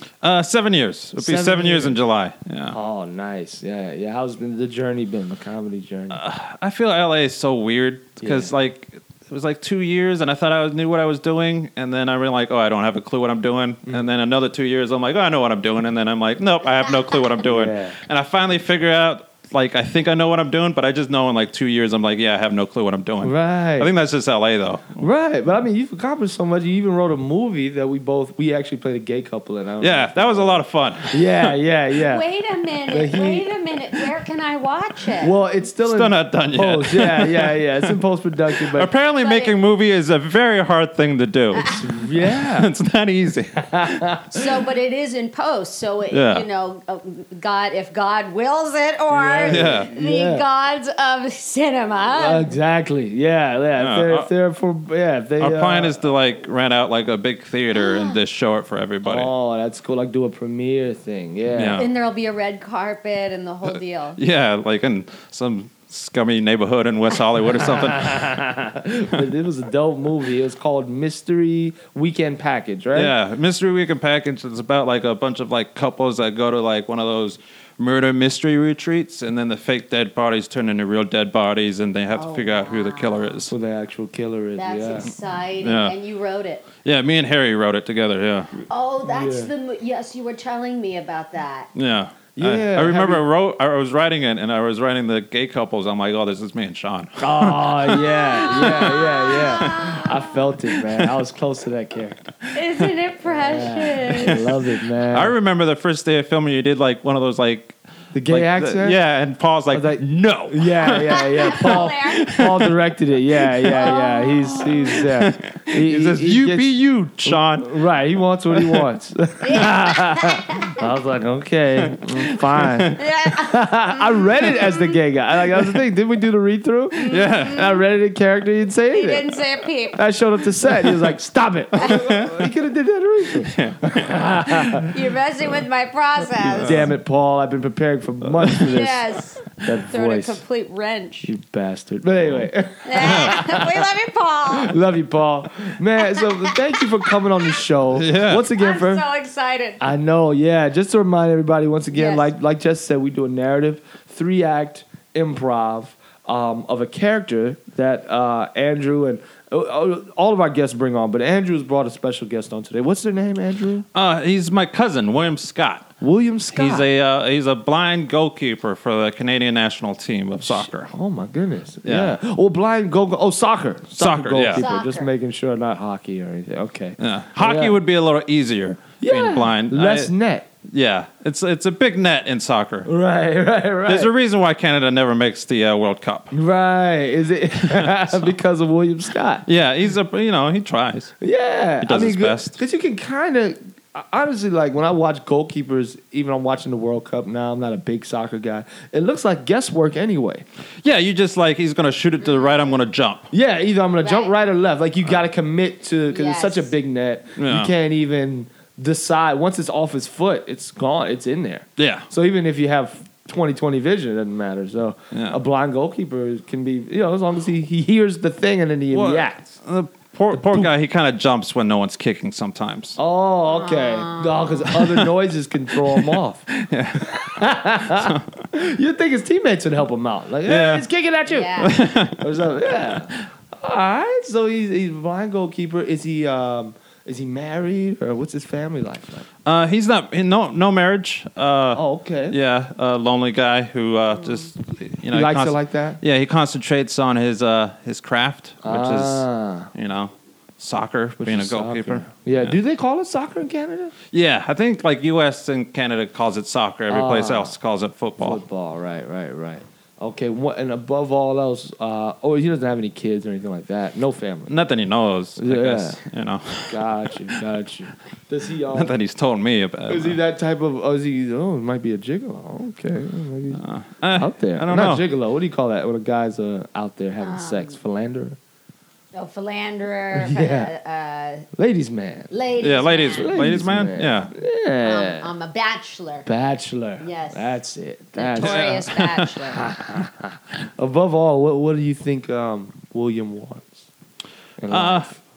Uh, seven years. It'll be Seven seven, years. in years. July. Yeah. Oh, nice. Yeah, yeah. How's been the journey been? The comedy journey. I feel LA is so weird because Yeah. like it was like two years, and I thought I was- knew what I was doing, and then I realized, oh, I don't have a clue what I'm doing. Mm-hmm. And then another two years, I'm like, oh, I know what I'm doing, and then I'm like, nope, I have no clue what I'm doing. Yeah. And I finally figure out. Like I think I know what I'm doing, but I just know in like two years I'm like, yeah, I have no clue what I'm doing. Right. I think that's just LA though. right. But I mean, you've accomplished so much. You even wrote a movie that we both we actually played a gay couple in. I don't Yeah, that was a lot of fun. know. Yeah. Yeah. Yeah. Wait a But minute. he- wait a minute. Where can I watch it? Well, it's still, Still in not done yet. post. Yeah. Yeah. Yeah. It's in post production, but Apparently, But making it- movie is a very hard thing to do. yeah. it's not easy. so, but it is in post. So, it, Yeah. you know, uh, God, if God wills it, or Yeah. the Yeah. gods of Uh, cinema. exactly. Yeah. Yeah. Yeah, if they're, uh, if they're for yeah. If they, Our uh, plan is to like rent out like a big theater and just show it for everybody. Oh, that's cool. Like do a premiere thing. Yeah. Yeah. and there'll be a red carpet and the whole deal. Yeah, like in some scummy neighborhood in West Hollywood or something. But it was a dope movie. It was called Mystery Weekend Package, right? yeah, mystery weekend package. It's about like a bunch of like couples that go to like one of those murder mystery retreats, and then the fake dead bodies turn into real dead bodies, and they have Oh, to figure out who the killer is. So the actual killer is. That's yeah. exciting. Yeah. And you wrote it. Yeah, me and Harry wrote it together. Yeah, Oh, that's Yeah. the mo- yes. You were telling me about that. yeah. Yeah, I, I have remember you- I wrote. I was writing it, and I was writing the gay couples. I'm like, oh, this is me and Sean. Oh yeah, yeah, yeah, yeah. I felt it, man. I was close to that character. Isn't it precious? I love it, man. I remember the first day of filming, you did like one of those like the gay like, the- accent. Oh, yeah, and Paul's like, was like- no. yeah, yeah, yeah. Paul, Blair. Paul directed it. Yeah, yeah, yeah. He's he's yeah. He, He says, he- he you gets- be you, Sean. Right, he wants what he wants. I was like, okay, mm, fine. Yeah. I read it as the gay guy. Like, that's the thing. Didn't we do the read through? Yeah. I read it in character. He didn't say he anything. didn't say a peep. I showed up to set. He was like, "Stop it!" he could have did that already. You're messing with my process. Damn it, Paul! I've been preparing for months for this. Yes. That Thrown a voice, complete wrench. you bastard. But anyway, we love you, Paul. love you, Paul. Man, so thank you for coming on the show. Yeah. Once again, I'm for so excited. I know, yeah. Just to remind everybody, once again, Yes. like like Jess said, we do a narrative, three act improv um, of a character that uh, Andrew and uh, uh, all of our guests bring on. But Andrew's brought a special guest on today. What's their name, Andrew? Uh, he's my cousin, William Scott. William Oh. Scott. He's a uh, he's a blind goalkeeper for the Canadian national team of soccer. Oh my goodness! Yeah. Yeah. Oh, blind go. Oh, soccer. Soccer. Soccer, yeah. goalkeeper. Just Soccer. making sure not hockey or anything. Okay. Yeah. Hockey Oh, Yeah. would be a little easier being blind. Less I- net. yeah, it's it's a big net in soccer. Right. Right. Right. There's a reason why Canada never makes the uh, World Cup. right. Is it because of William Scott? Yeah, he's a you know he tries. Yeah. He does his good- best. Cause you can kind of. Honestly, like when I watch goalkeepers, even I'm watching the World Cup now. I'm not a big soccer guy. It looks like guesswork anyway. Yeah, you just like he's gonna shoot it to the right. I'm gonna jump. Yeah, either I'm gonna jump Right. right or left. Like you gotta commit to because it's such a Yes. big net. Yeah. You can't even decide once it's off his foot. It's gone. It's in there. Yeah, So even if you have 20-20 vision, it doesn't matter. So Yeah. a blind goalkeeper can be you know as long as he, he hears the thing and then he Well, reacts. The Uh, Poor, poor guy, he kind of jumps when no one's kicking sometimes. Oh, okay. Ah. No, because other noises can throw him off. You'd think his teammates would help him out. Like, hey, Yeah. he's kicking at you. Yeah. Or something. Yeah. All right. So he's, he's a blind goalkeeper. Is he um, is he married or what's his family life like? Uh, he's not, he- no, no marriage. Uh, Oh, okay. Yeah, a lonely guy who uh, just, you know, he likes const- it like that. Yeah, he concentrates on his uh, his craft, which Ah. is you know soccer, Which being a is soccer. goalkeeper. Yeah. Yeah. Do they call it soccer in Canada? Yeah, I think like U.S. and Canada calls it soccer. Every place Ah. else calls it football. Football. Right. Right. Right. Okay. What, and above all else, uh, oh, he doesn't have any kids or anything like that. No family. Nothing he knows, Yeah. I guess. You know, Got you, got you. Does he? Um, not that he's told me about. is he that type of? Oh, is he? Oh, it might be a gigolo. Okay, maybe he's Uh, eh, out there. I don't Not know. gigolo. What do you call that? When a guy's uh, out there Um, having sex, philanderer, Oh, philanderer. Yeah. Uh, uh, ladies' man. ladies. Yeah, ladies, man. Ladies' ladies man. man. Yeah, Yeah, Um, I'm a bachelor. bachelor. Yes. that's it. That's it. Ah. Notorious bachelor. Above all, what what do you think um, William wants? in Uh, life?